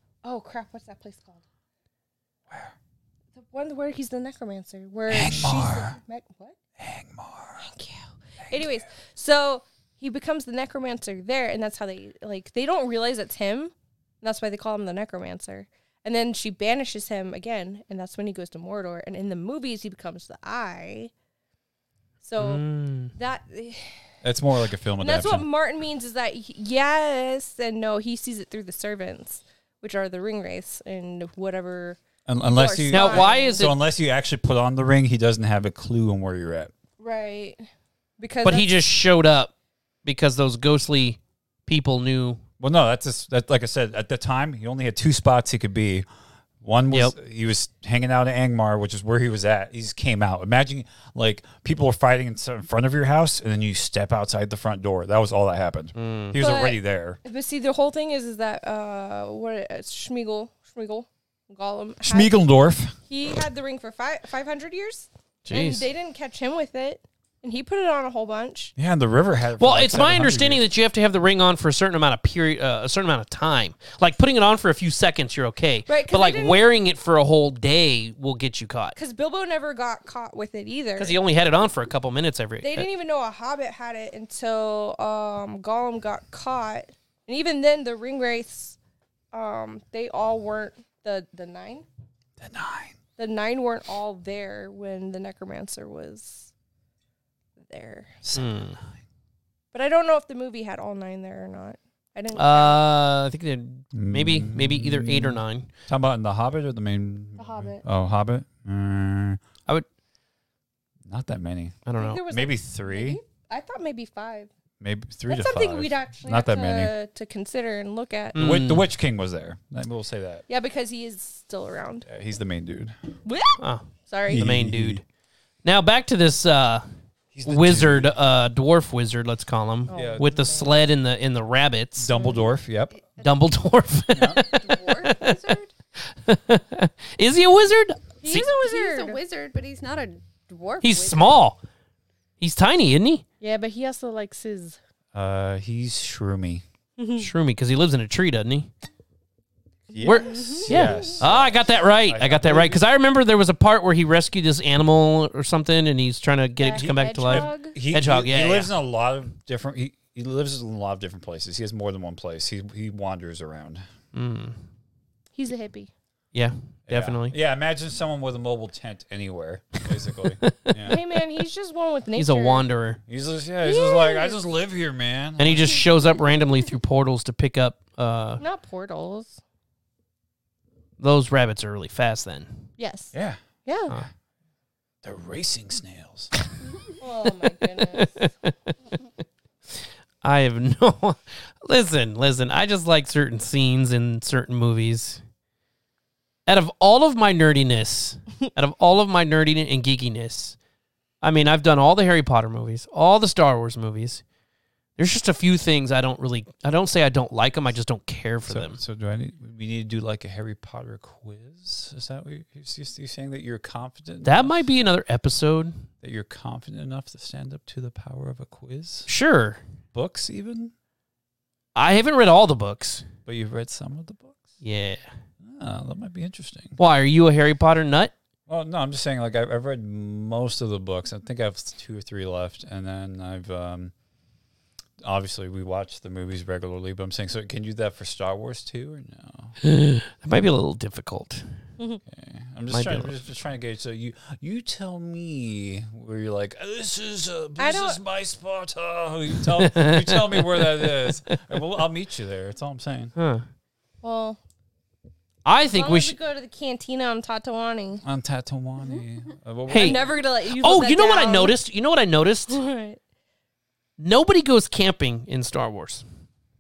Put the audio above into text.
oh crap, what's that place called? Where? The one where he's the necromancer. Where Angmar. she's the, me- what? Angmar. Thank you. Anyways, so he becomes the necromancer there, and that's how they like they don't realize it's him. and that's why they call him the necromancer. And then she banishes him again, and that's when he goes to Mordor. And in the movies, he becomes the Eye. So that eh, That's more like a film and that's adaptation. what Martin means is that he- yes and no, he sees it through the servants, which are the ring race and whatever. unless course. you Now, why is so it unless you actually put on the ring, he doesn't have a clue on where you're at. Right. Because But he that's- just showed up because those ghostly people knew. Well, no, that's just, that. Like I said, at the time, he only had two spots he could be. One was he was hanging out at Angmar, which is where he was at. He just came out. Imagine like people were fighting in in front of your house, and then you step outside the front door. That was all that happened. He was But- already there. But see, the whole thing is is that uh, what uh, Schmiegel, Schmiegel, Gollum, had- Schmiegeldorf. he had the ring for five five hundred years, and Jeez. they didn't catch him with it, and he put it on a whole bunch. Yeah, and the river had. it for Well, like it's my 700 understanding years. that you have to have the ring on for a certain amount of period, uh, a certain amount of time. Like putting it on for a few seconds, you're okay. Right, 'cause But they like didn't- wearing it for a whole day will get you caught Because Bilbo never got caught with it either. because he only had it on for a couple minutes every. They didn't even know a hobbit had it until um, Gollum got caught, and even then, the ring race, um, they all weren't the the nine. The nine. The nine weren't all there when the necromancer was there. Hmm. But I don't know if the movie had all nine there or not. I didn't. Uh, I think they maybe maybe either eight or Mm. nine. Talking about in the Hobbit or the main. The Hobbit. Oh, Hobbit. Mm, I would. not that many. I don't I think know. there was Maybe three. Maybe, I thought maybe five. Maybe three That's to something five. we'd actually Not have that to, many. Mm. to consider and look at. The Hmm. Witch, the Witch King was there. We'll say that. Yeah, because he is still around. Yeah, he's the main dude. Oh, Sorry. the main dude. Now back to this uh, wizard, uh, dwarf wizard, let's call him, Oh, Yeah. with the sled and the in the rabbits. Dumbledore. Yep. Dumbledore. Dwarf wizard? Is he a wizard? See, He's a wizard. He's a wizard, but he's not a dwarf. he's wizard. small. He's tiny, isn't he? yeah, but he also likes his. Uh, he's shroomy. Mm-hmm. Shroomy, because he lives in a tree, doesn't he? Yes. Where- Mm-hmm. Yes. Ah, I got that right. I got that right because I remember there was a part where he rescued this animal or something, and he's trying to get it to come back to life. hedgehog? He, Hedgehog, He, yeah, he yeah. lives in a lot of different. He, he lives in a lot of different places. He has more than one place. He he wanders around. He's a hippie. Yeah, Yeah. definitely. Yeah. Imagine someone with a mobile tent anywhere. Basically. yeah. hey man, he's just one with nature. He's a wanderer, He's just yeah. He's just like I just live here, man. and he just shows up randomly through portals to pick up. Uh, Not portals. those rabbits are really fast. Then Yes. yeah. Yeah. They're racing snails. Oh my goodness. I have no. listen, listen. I just like certain scenes in certain movies. Out of all of my nerdiness, out of all of my nerdiness and geekiness, I mean, I've done all the Harry Potter movies, all the Star Wars movies. There's just a few things I don't really. I don't say I don't like them. I just don't care for So, them. so do I need? We need to do like a Harry Potter quiz. Is that what you're, you're, you're saying that you're confident? That might be another episode. that you're confident enough to stand up to the power of a quiz? Sure, Books, even? I haven't read all the books. But you've read some of the books? Yeah, oh, that might be interesting. Why are you a Harry Potter nut? Well, no, I'm just saying, like, I've, I've read most of the books. I think I have two or three left. And then I've, um, obviously, we watch the movies regularly, but I'm saying, so can you do that for Star Wars too, or no? That might be a little difficult. I'm Might just be trying, able to- just, just trying to gauge. So you, you tell me where you're like, this is, uh, I this is don't- my Sparta. You tell, you tell me where that is. And well, I'll meet you there. That's all I'm saying. Huh. Well, I I think we we should. go to the cantina on Tatawani. On Tatawani. Uh, well, Hey, I'm never gonna let you. Oh, put you that know what I down. noticed? You know what I noticed? What? Nobody goes camping in Star Wars.